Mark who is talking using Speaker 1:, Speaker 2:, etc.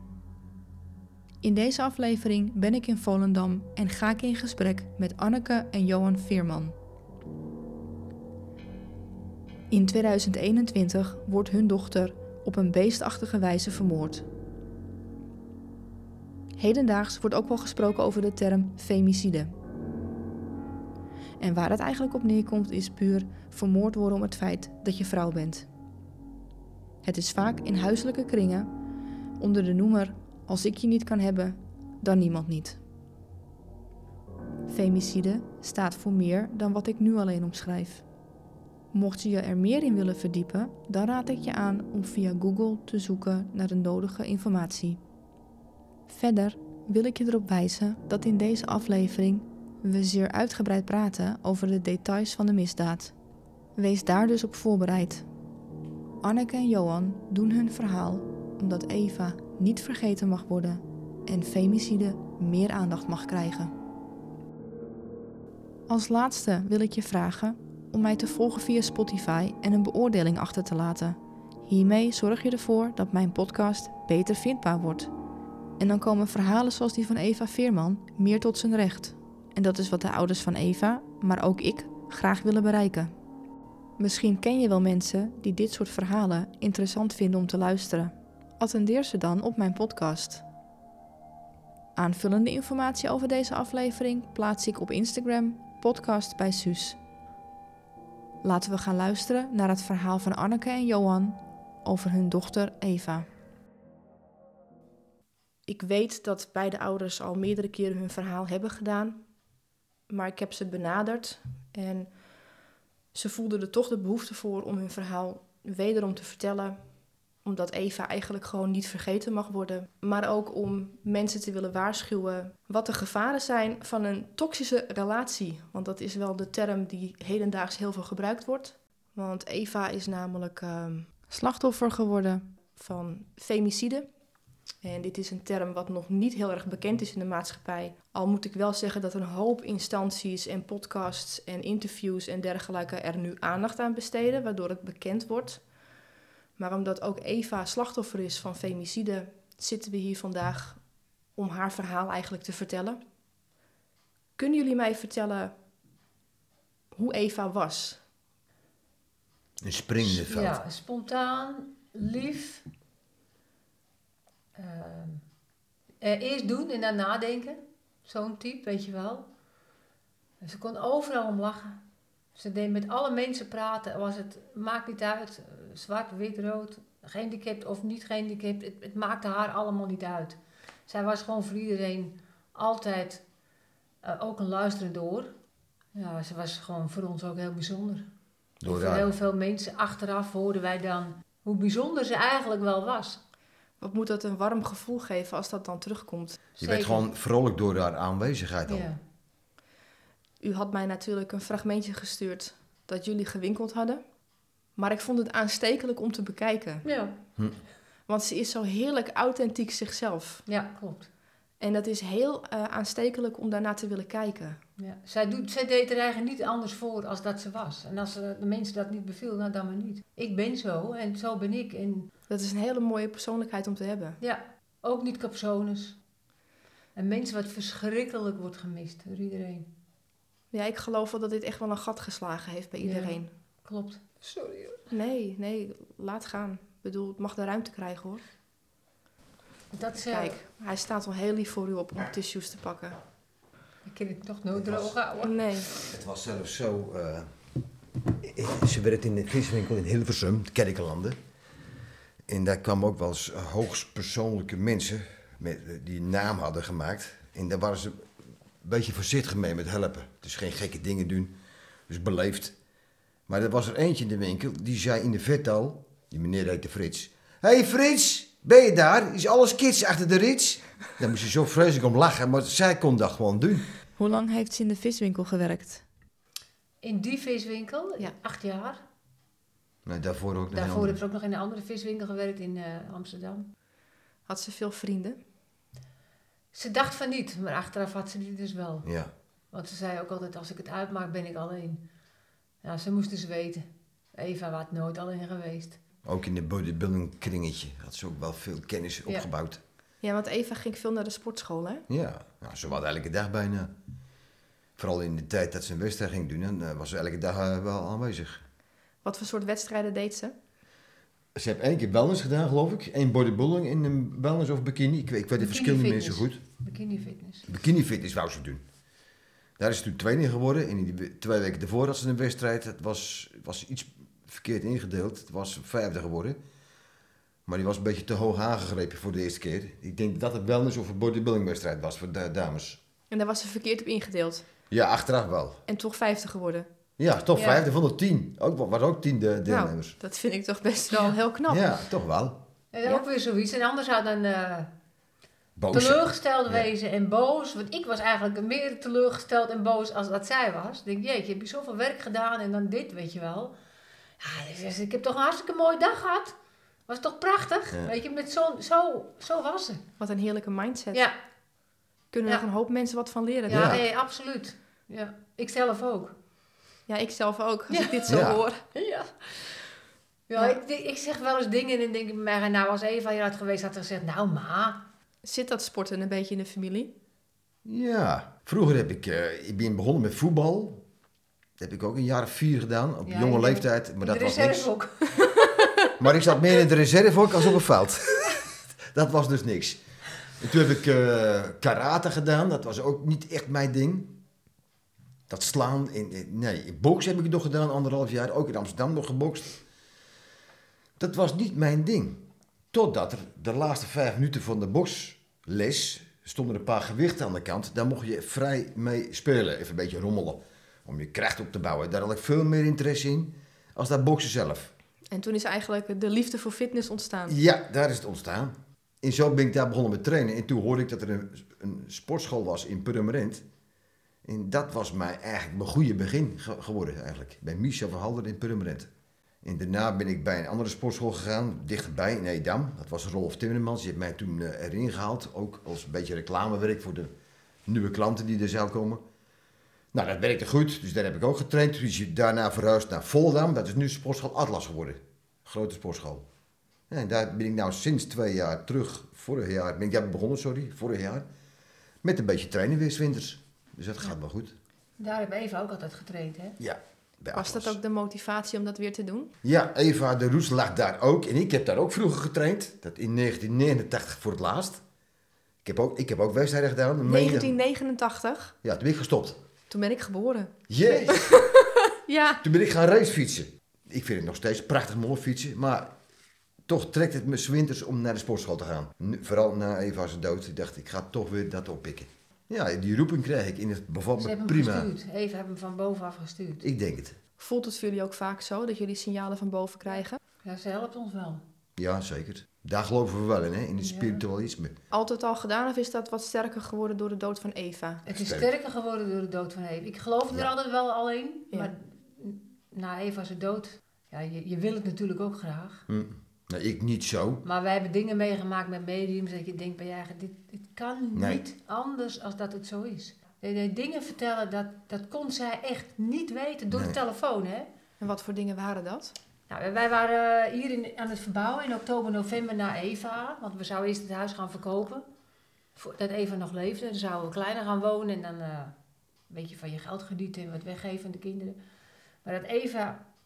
Speaker 1: In deze aflevering ben ik in Volendam en ga ik in gesprek met Anneke en Johan Veerman. In 2021 wordt hun dochter op een beestachtige wijze vermoord. Hedendaags wordt ook wel gesproken over de term femicide. En waar het eigenlijk op neerkomt is puur vermoord worden om het feit dat je vrouw bent. Het is vaak in huiselijke kringen onder de noemer als ik je niet kan hebben, dan niemand niet. Femicide staat voor meer dan wat ik nu alleen omschrijf. Mocht je je er meer in willen verdiepen, dan raad ik je aan om via Google te zoeken naar de nodige informatie. Verder wil ik je erop wijzen dat in deze aflevering we zeer uitgebreid praten over de details van de misdaad. Wees daar dus op voorbereid. Anneke en Johan doen hun verhaal omdat Eva niet vergeten mag worden en femicide meer aandacht mag krijgen. Als laatste wil ik je vragen om mij te volgen via Spotify en een beoordeling achter te laten. Hiermee zorg je ervoor dat mijn podcast beter vindbaar wordt. En dan komen verhalen zoals die van Eva Veerman meer tot zijn recht. En dat is wat de ouders van Eva, maar ook ik, graag willen bereiken. Misschien ken je wel mensen die dit soort verhalen interessant vinden om te luisteren. Attendeer ze dan op mijn podcast. Aanvullende informatie over deze aflevering plaats ik op Instagram, podcast bij Suus. Laten we gaan luisteren naar het verhaal van Anneke en Johan over hun dochter Eva. Ik weet dat beide ouders al meerdere keren hun verhaal hebben gedaan, maar ik heb ze benaderd en ze voelden er toch de behoefte voor om hun verhaal wederom te vertellen, omdat Eva eigenlijk gewoon niet vergeten mag worden, maar ook om mensen te willen waarschuwen wat de gevaren zijn van een toxische relatie, want dat is wel de term die hedendaags heel veel gebruikt wordt. Want Eva is namelijk uh, slachtoffer geworden van femicide. En dit is een term wat nog niet heel erg bekend is in de maatschappij. Al moet ik wel zeggen dat een hoop instanties en podcasts en interviews en dergelijke er nu aandacht aan besteden, waardoor het bekend wordt. Maar omdat ook Eva slachtoffer is van femicide, zitten we hier vandaag om haar verhaal eigenlijk te vertellen. Kunnen jullie mij vertellen hoe Eva was?
Speaker 2: Een springende veld.
Speaker 3: Ja, spontaan, lief. Uh, eerst doen en dan nadenken. Zo'n type, weet je wel. Ze kon overal om lachen. Ze deed met alle mensen praten. Was het, maakt niet uit, zwart, wit, rood, gehandicapt of niet gehandicapt. Het, het maakte haar allemaal niet uit. Zij was gewoon voor iedereen altijd uh, ook een luisterend oor. Ja, ze was gewoon voor ons ook heel bijzonder. Door voor heel veel mensen achteraf hoorden wij dan hoe bijzonder ze eigenlijk wel was.
Speaker 1: Wat moet dat een warm gevoel geven als dat dan terugkomt?
Speaker 2: Je Zeker. werd gewoon vrolijk door haar aanwezigheid al. Ja.
Speaker 1: U had mij natuurlijk een fragmentje gestuurd dat jullie gewinkeld hadden. Maar ik vond het aanstekelijk om te bekijken. Ja. Hm. Want ze is zo heerlijk authentiek zichzelf.
Speaker 3: Ja, klopt.
Speaker 1: En dat is heel uh, aanstekelijk om daarna te willen kijken.
Speaker 3: Ja. Zij, doet, zij deed er eigenlijk niet anders voor als dat ze was. En als de mensen dat niet beviel, nou dan maar niet. Ik ben zo en zo ben ik. En...
Speaker 1: Dat is een hele mooie persoonlijkheid om te hebben.
Speaker 3: Ja, ook niet capsones. En mensen wat verschrikkelijk wordt gemist door iedereen.
Speaker 1: Ja, ik geloof wel dat dit echt wel een gat geslagen heeft bij iedereen. Ja,
Speaker 3: klopt. Sorry
Speaker 1: Nee, nee, laat gaan. Ik bedoel, het mag de ruimte krijgen hoor. Dat is, Kijk, hij staat al heel lief voor u op om tissues te pakken.
Speaker 3: Ik kan het toch nooit droog houden.
Speaker 1: Nee.
Speaker 2: Het was zelfs zo... Uh, ze werkte in de viswinkel in Hilversum, Kerkenlanden. En daar kwamen ook wel eens hoogst persoonlijke mensen met, die een naam hadden gemaakt. En daar waren ze een beetje voorzichtig mee met helpen. Dus geen gekke dingen doen. Dus beleefd. Maar er was er eentje in de winkel, die zei in de vet al... Die meneer heette Frits. Hé hey Frits, ben je daar? Is alles kids achter de rits? Dan moest je zo vreselijk om lachen, maar zij kon dat gewoon doen.
Speaker 1: Hoe lang heeft ze in de viswinkel gewerkt?
Speaker 3: In die viswinkel?
Speaker 1: Ja.
Speaker 3: Acht jaar.
Speaker 2: Nee, daarvoor ook nog
Speaker 3: Daarvoor heeft ze ook nog in een andere viswinkel gewerkt in uh, Amsterdam.
Speaker 1: Had ze veel vrienden?
Speaker 3: Ze dacht van niet, maar achteraf had ze die dus wel.
Speaker 2: Ja.
Speaker 3: Want ze zei ook altijd, als ik het uitmaak ben ik alleen. Ja, ze moesten ze weten. Eva was nooit alleen geweest.
Speaker 2: Ook in de bodybuilding kringetje had ze ook wel veel kennis
Speaker 3: Ja.
Speaker 2: opgebouwd.
Speaker 1: Ja, want Eva ging veel naar de sportschool, hè?
Speaker 2: Ja, nou, ze was elke dag bijna. Vooral in de tijd dat ze een wedstrijd ging doen, dan eh, was ze elke dag eh, wel aanwezig.
Speaker 1: Wat voor soort wedstrijden deed ze?
Speaker 2: Ze heeft één keer wellness gedaan, geloof ik. Eén bodybuilding in een wellness of bikini. Ik weet, ik weet de
Speaker 3: Bikini
Speaker 2: verschillen niet meer zo goed.
Speaker 3: Bikini fitness.
Speaker 2: Bikini fitness wou ze doen. Daar is ze toen in geworden. En in die we- twee weken daarvoor had ze een wedstrijd. Het was, was iets verkeerd ingedeeld. Het was vijfde geworden. Maar die was een beetje te hoog aangegrepen voor de eerste keer. Ik denk dat het wellness of een bodybuilding wedstrijd was voor de dames.
Speaker 1: En daar was ze verkeerd op ingedeeld.
Speaker 2: Ja, achteraf wel.
Speaker 1: En toch vijfde geworden.
Speaker 2: Ja, toch
Speaker 3: Ja.
Speaker 2: vijfde van de tien. Ook, wa- waren ook tien de, deelnemers.
Speaker 1: Nou, dat vind ik toch best wel heel knap.
Speaker 2: ja, toch wel.
Speaker 3: En
Speaker 1: Ja.
Speaker 3: ook weer zoiets. En anders zou dan eh,
Speaker 2: Boos.
Speaker 3: teleurgesteld
Speaker 2: Ja.
Speaker 3: wezen en boos. Want ik was eigenlijk meer teleurgesteld en boos als dat zij was. Ik denk, jeetje, heb je zoveel werk gedaan en dan dit, weet je wel. Ja, dus ik heb toch een hartstikke mooie dag gehad. Was toch prachtig?
Speaker 2: Ja.
Speaker 3: Weet je, met zo, zo, zo was ze.
Speaker 1: Wat een heerlijke mindset.
Speaker 3: Ja,
Speaker 1: Kunnen
Speaker 3: Ja.
Speaker 1: nog een hoop mensen wat van leren.
Speaker 3: ja,
Speaker 2: Ja.
Speaker 3: nee, absoluut. Ja, ik zelf ook.
Speaker 1: Ja, ik zelf ook, als
Speaker 3: Ja.
Speaker 1: ik dit zo
Speaker 2: Ja.
Speaker 1: hoor.
Speaker 3: Ja. Ja,
Speaker 1: Ja.
Speaker 3: Ik, ik zeg wel eens dingen en dan denk ik bij mij, nou als Eva hier had geweest, had ze gezegd, nou ma.
Speaker 1: Zit dat sporten een beetje in de familie?
Speaker 2: Ja, vroeger heb ik, eh, ik ben begonnen met voetbal. Dat heb ik ook een jaar of vier gedaan, op
Speaker 3: Ja,
Speaker 2: jonge leeftijd. Maar dat
Speaker 3: de
Speaker 2: was niks.
Speaker 3: ook.
Speaker 2: Maar ik zat meer in de reserve ook als op een veld. dat was dus niks. En toen heb ik eh, karate gedaan, dat was ook niet echt mijn ding. Dat slaan, in, in- nee, in boks heb ik het nog gedaan, anderhalf jaar. Ook in Amsterdam nog gebokst. Dat was niet mijn ding. Totdat er de laatste vijf minuten van de boksles stonden een paar gewichten aan de kant. Daar mocht je vrij mee spelen, even een beetje rommelen. Om je kracht op te bouwen. Daar had ik veel meer interesse in als dat boksen zelf.
Speaker 1: En toen is eigenlijk de liefde voor fitness ontstaan.
Speaker 2: Ja, daar is het ontstaan. En zo ben ik daar begonnen met trainen. En toen hoorde ik dat er een, een sportschool was in Purmerend. En dat was mij eigenlijk mijn goede begin ge- geworden eigenlijk. Bij Michel van Halder in Purmerend. En daarna ben ik bij een andere sportschool gegaan, dichterbij in Edam. Dat was Rolf Timmermans. Die heeft mij toen eh, erin gehaald. Ook als een beetje reclamewerk voor de nieuwe klanten die er zouden komen. Nou, dat werkte goed. Dus daar heb ik ook getraind. Toen is je daarna verhuisd naar Voldam. Dat is nu sportschool Atlas geworden. Grote sportschool. Ja, en daar ben ik nou sinds twee jaar terug, vorig jaar, ben ik daar begonnen, sorry, vorig jaar. Met een beetje trainen weer winters. Dus dat gaat wel goed.
Speaker 3: Daar heb Eva ook altijd getraind, hè?
Speaker 2: Ja, bij
Speaker 1: Was dat ook de motivatie om dat weer te doen?
Speaker 2: Ja, Eva de Roes lag daar ook. En ik heb daar ook vroeger getraind. Dat in 1989 voor het laatst. Ik heb ook, ik heb ook wedstrijden gedaan. Een mede-
Speaker 1: 1989,
Speaker 2: Ja, toen ben ik gestopt.
Speaker 1: Toen ben ik geboren.
Speaker 2: Jezus.
Speaker 1: Ja,
Speaker 2: Toen ben ik gaan racefietsen. Ik vind het nog steeds prachtig mooi fietsen, maar toch trekt het me 's winters om naar de sportschool te gaan. Nu- vooral na Eva's dood. Ik dacht, ik ga toch weer dat oppikken. Ja, die roeping krijg ik en het bevalt
Speaker 3: Ze
Speaker 2: me
Speaker 3: hebben hem
Speaker 2: prima.
Speaker 3: gestuurd. Eva heeft hem van bovenaf gestuurd.
Speaker 2: Ik denk het.
Speaker 1: voelt het voor jullie ook vaak zo dat jullie signalen van boven krijgen?
Speaker 3: Ja, ze helpt ons wel.
Speaker 2: Ja, zeker. Daar geloven we wel in, hè? in het
Speaker 3: Ja.
Speaker 2: spiritualisme.
Speaker 1: Altijd al gedaan of is dat wat sterker geworden door de dood van Eva?
Speaker 3: Het is
Speaker 2: Sterk.
Speaker 3: sterker geworden door de dood van Eva. Ik geloofde er
Speaker 2: Ja.
Speaker 3: altijd wel alleen.
Speaker 1: Ja.
Speaker 3: Maar na Eva's dood, ja, je, je wil het natuurlijk ook graag.
Speaker 2: Hm. Nou, ik niet zo.
Speaker 3: Maar wij hebben dingen meegemaakt met mediums dat je denkt bij je eigen, dit, dit kan
Speaker 2: Nee.
Speaker 3: niet anders als dat het zo is. Nee, nee, dingen vertellen, dat, dat kon zij echt niet weten door de telefoon, hè.
Speaker 1: En wat voor dingen waren dat?
Speaker 3: Nou, wij waren hier in, aan het verbouwen in oktober, november naar Eva. Want we zouden eerst het huis gaan verkopen. Voordat Eva nog leefde. Dan zouden we kleiner gaan wonen en dan eh, een beetje van je geld genieten en wat weggeven aan de kinderen. Maar dat Eva